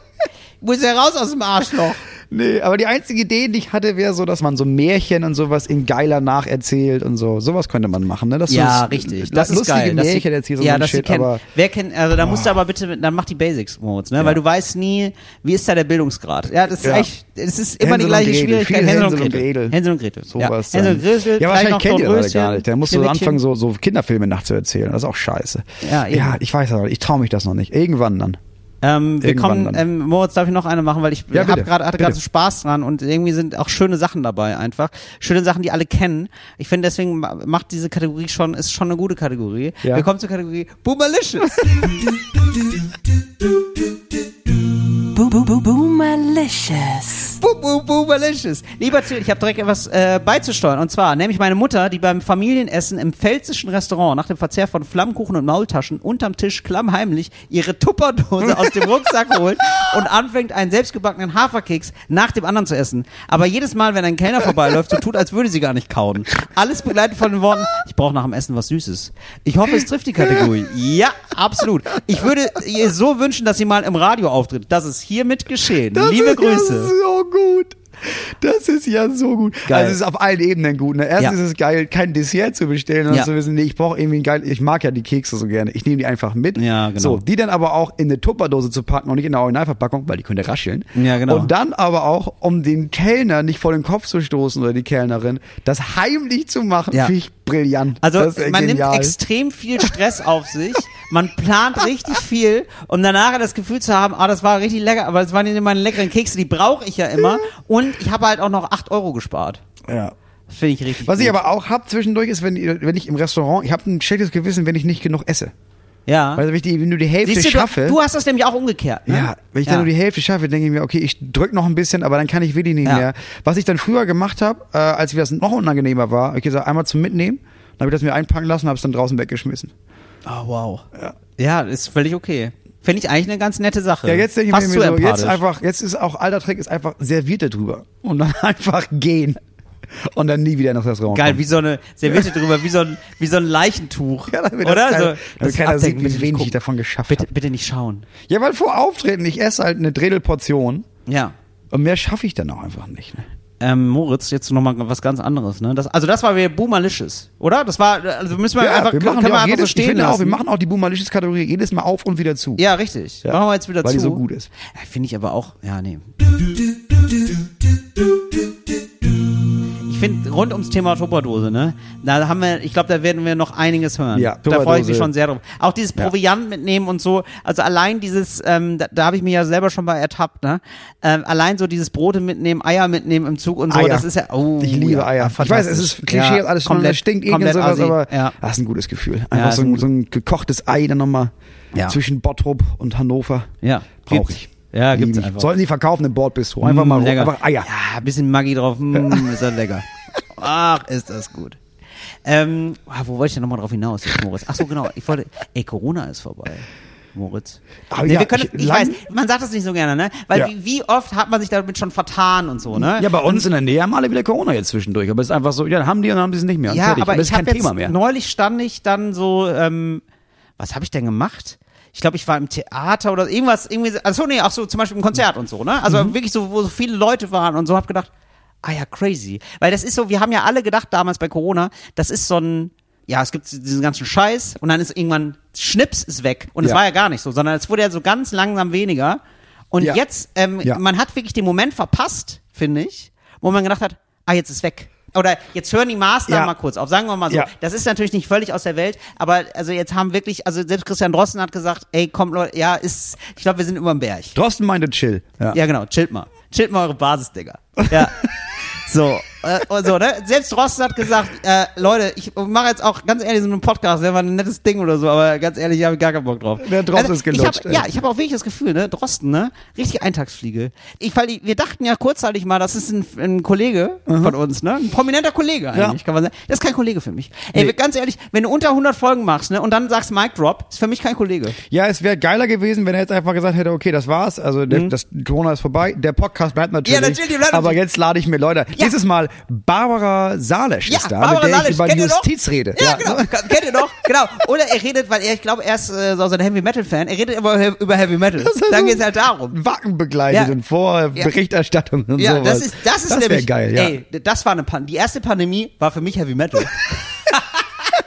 ich muss ja raus aus dem Arschloch. nee, aber die einzige Idee, die ich hatte, wäre so, dass man so Märchen und sowas in geiler nacherzählt und so. Sowas könnte man machen, ne? Dass du Ja, s- richtig. la- Das ist lustige geil. dass Märchen sie- erzählst und ja, so ein dass sie Shit, kennen. aber Ah. Wer kennt, also da musst du aber bitte, dann mach die Basics-Modes, ne? Weil du weißt nie, wie ist da der Bildungsgrad? Ja, das ist Ja. echt, es ist immer Hänsel die und gleiche Gretel. Schwierigkeit. Viel Hänsel, Hänsel und und Gretel. Gretel. Hänsel und Gretel. sowas. ja. Hänsel dann. und Gretel. ja, wahrscheinlich vielleicht noch kennt ihr die Leute Dornröschen, gar nicht. Da musst du so Schneewittchen. anfangen, so, so Kinderfilme nachzuerzählen. Das ist auch scheiße. Ja, eben. ja ich weiß aber, ich traue mich das noch nicht. Irgendwann dann. Ähm, wir Irgendwann kommen, dann. ähm, Moritz, darf ich noch eine machen, weil ich Ja, hab bitte, gerade hatte bitte. gerade so Spaß dran und irgendwie sind auch schöne Sachen dabei einfach. Schöne Sachen, die alle kennen. Ich finde, deswegen ma- macht diese Kategorie schon, ist schon eine gute Kategorie. Ja. Wir kommen zur Kategorie Boomalicious. Boo boo boo boomalicious. Boop, boop, boomalicious. Lieber Till, ich habe direkt etwas äh, beizusteuern. Und zwar nämlich meine Mutter, die beim Familienessen im pfälzischen Restaurant nach dem Verzehr von Flammkuchen und Maultaschen unterm Tisch klammheimlich ihre Tupperdose aus dem Rucksack holt und anfängt, einen selbstgebackenen Haferkeks nach dem anderen zu essen. Aber jedes Mal, wenn ein Kellner vorbeiläuft, so tut, als würde sie gar nicht kauen. Alles begleitet von den Worten, ich brauche nach dem Essen was Süßes. Ich hoffe, es trifft die Kategorie. Ja, absolut. Ich würde ihr so wünschen, dass sie mal im Radio auftritt. Das ist hiermit geschehen. Das Liebe ist ja Grüße. So gut. Das ist ja so gut. Geil. Also es ist auf allen Ebenen gut. Ne? Erstens Ja. ist es geil, kein Dessert zu bestellen und Ja. zu wissen, nee, ich brauche irgendwie ein geil, ich mag ja die Kekse so gerne. Ich nehme die einfach mit. Ja, genau. So, die dann aber auch in eine Tupperdose zu packen und nicht in der Originalverpackung, weil die könnte rascheln. Ja, genau. Und dann aber auch, um den Kellner nicht vor den Kopf zu stoßen oder die Kellnerin, das heimlich zu machen, Ja. finde ich brillant. Also das ist man genial. nimmt extrem viel Stress auf sich. Man plant richtig viel, um danach das Gefühl zu haben, ah, das war richtig lecker, aber das waren ja meine leckeren Kekse, die brauche ich ja immer. Und ich habe halt auch noch 8 Euro gespart. ja. Das finde ich richtig. Was gut. ich aber auch hab zwischendurch ist, wenn, wenn ich im Restaurant, ich habe ein schlechtes Gewissen, wenn ich nicht genug esse. ja. Weil wenn ich die, wenn du die Hälfte Siehst du, schaffe. du, du hast das nämlich auch umgekehrt. Ne? ja, wenn ich dann nur die Hälfte schaffe, denke ich mir, okay, ich drück noch ein bisschen, aber dann kann ich wirklich nicht Ja. mehr. Was ich dann früher gemacht habe, äh, als mir das noch unangenehmer war, hab ich gesagt, einmal zum Mitnehmen, dann habe ich das mir einpacken lassen und habe es dann draußen weggeschmissen. Oh, wow. Ja. ist völlig okay. Finde ich eigentlich eine ganz nette Sache. Ja, jetzt denke ich Fast mir, zu so, jetzt empathisch. einfach, jetzt ist auch alter Trick, ist einfach servierte drüber und dann einfach gehen und dann nie wieder in das Restaurant. Geil, kommen. wie so eine Serviette drüber, wie so ein, wie so ein Leichentuch. Ja, damit das oder? keiner- so, damit das keiner sieht, Abdecken, wie bitte nicht wenig ich gucken. davon geschafft bitte, hab. bitte nicht schauen. Ja, weil vor Auftreten, ich esse halt eine Drittelportion Ja. und mehr schaffe ich dann auch einfach nicht. Ne? Ähm, Moritz, jetzt nochmal was ganz anderes, ne? Das, also das war wieder Boomerlicious, oder? Das war, also müssen wir einfach, können die wir auch einfach so jedes, ich stehen finde lassen. auch, wir machen auch die boomerlisches Kategorie jedes Mal auf und wieder zu. ja, richtig. Ja, Machen wir jetzt wieder weil zu. die so gut ist. Ja, Finde ich aber auch, ja, nee. Ich finde, rund ums Thema Tupperdose, ne? Da haben wir, ich glaube, da werden wir noch einiges hören. Ja, da freue ich Tupperdose. mich schon sehr drauf. Auch dieses Proviant mitnehmen und so. Also allein dieses, ähm, da, da habe ich mich ja selber schon bei ertappt, ne? Ähm, allein so dieses Brote mitnehmen, Eier mitnehmen im Zug und so, Eier. das ist ja, oh. ich liebe ja, Eier. Ich weiß, es fantastisch. ist Klischee und alles komplett, stinkt irgendwas, sowas, assi. aber ja. das ist ein gutes Gefühl. Einfach ist so, ein ein, so ein gekochtes Ei dann nochmal Ja. zwischen Bottrop und Hannover. Ja, Brauche gibt's. ich. Ja, Lieb gibt's ich. einfach. Sollten die verkaufen im Bordbistro. Einfach Mm, mal rum, lecker. einfach Eier. Ja, ein bisschen Maggi drauf. Mm, ist das lecker. Ach, ist das gut. Ähm, ah, wo wollte ich denn nochmal drauf hinaus, jetzt, Moritz? Ach so, genau. Ich wollte, ey, Corona ist vorbei. Moritz. Aber ja, wir können, ich- ich, lang- weiß, man sagt das nicht so gerne, ne? Weil Ja. wie, wie oft hat man sich damit schon vertan und so, ne? Ja, bei uns in der Nähe haben alle wieder Corona jetzt zwischendurch. Aber es ist einfach so, ja, dann haben die und dann haben sie es nicht mehr. Und Ja, fertig. aber und das ich ist kein hab jetzt, Thema mehr. neulich stand ich dann so, ähm, was habe ich denn gemacht? Ich glaube, ich war im Theater oder irgendwas, irgendwie, achso, nee, ach so, zum Beispiel im Konzert und so, ne? Also Mhm. wirklich so, wo so viele Leute waren und so, hab gedacht, ah ja, crazy. Weil das ist so, wir haben ja alle gedacht damals bei Corona, das ist so ein, ja, es gibt diesen ganzen Scheiß und dann ist irgendwann, Schnips ist weg. Und es Ja. war ja gar nicht so, sondern es wurde ja so ganz langsam weniger. Und Ja. jetzt, ähm, Ja. man hat wirklich den Moment verpasst, finde ich, wo man gedacht hat, ah, jetzt ist weg. Oder jetzt hören die Maßnahmen Ja. mal kurz auf, sagen wir mal so. Ja. Das ist natürlich nicht völlig aus der Welt, aber also jetzt haben wirklich, also selbst Christian Drosten hat gesagt, ey, kommt Leute, ja, ist, ich glaube, wir sind über dem Berg. Drosten meinte chill. Ja, genau, chillt mal. Chillt mal eure Basis, Digga. Ja. So, äh, und so, ne? Selbst Ross hat gesagt, äh, Leute, ich mache jetzt auch ganz ehrlich so einen Podcast, der war ein nettes Ding oder so, aber ganz ehrlich, ich habe gar keinen Bock drauf. Also, Der Drosten ist gelutscht, Ich hab, ey. ja, ich habe auch wirklich das Gefühl, ne, Drosten, ne? Richtig Eintagsfliege. Ich, weil wir dachten ja kurzzeitig mal, das ist ein, ein Kollege von uns, ne? Ein prominenter Kollege eigentlich, Mhm. Ja. kann man sagen. Das ist kein Kollege für mich. Ey, Nee. ganz ehrlich, wenn du unter 100 Folgen machst, ne, und dann sagst Mic Drop, ist für mich kein Kollege. Ja, es wäre geiler gewesen, wenn er jetzt einfach gesagt hätte, okay, das war's, also der, das Corona ist vorbei, der Podcast bleibt natürlich, Mhm. Ja, natürlich bleibt aber natürlich. jetzt lade ich mir Leute. Nächstes Mal Barbara Salesch Ja, ist da, Barbara mit der Salisch, ich über kennt ihr noch? Justiz rede. Ja, genau. Kennt ihr noch? Genau. Oder er redet, weil er, ich glaube, er ist äh, so ein Heavy Metal Fan. Er redet immer he- über Heavy Metal. Das ist Dann so geht's halt darum. Wacken begleitet Ja. und vor Berichterstattung und Ja, sowas. das ist, das ist das wäre nämlich, geil, ja. ey, das war eine Pan die erste Pandemie war für mich Heavy Metal.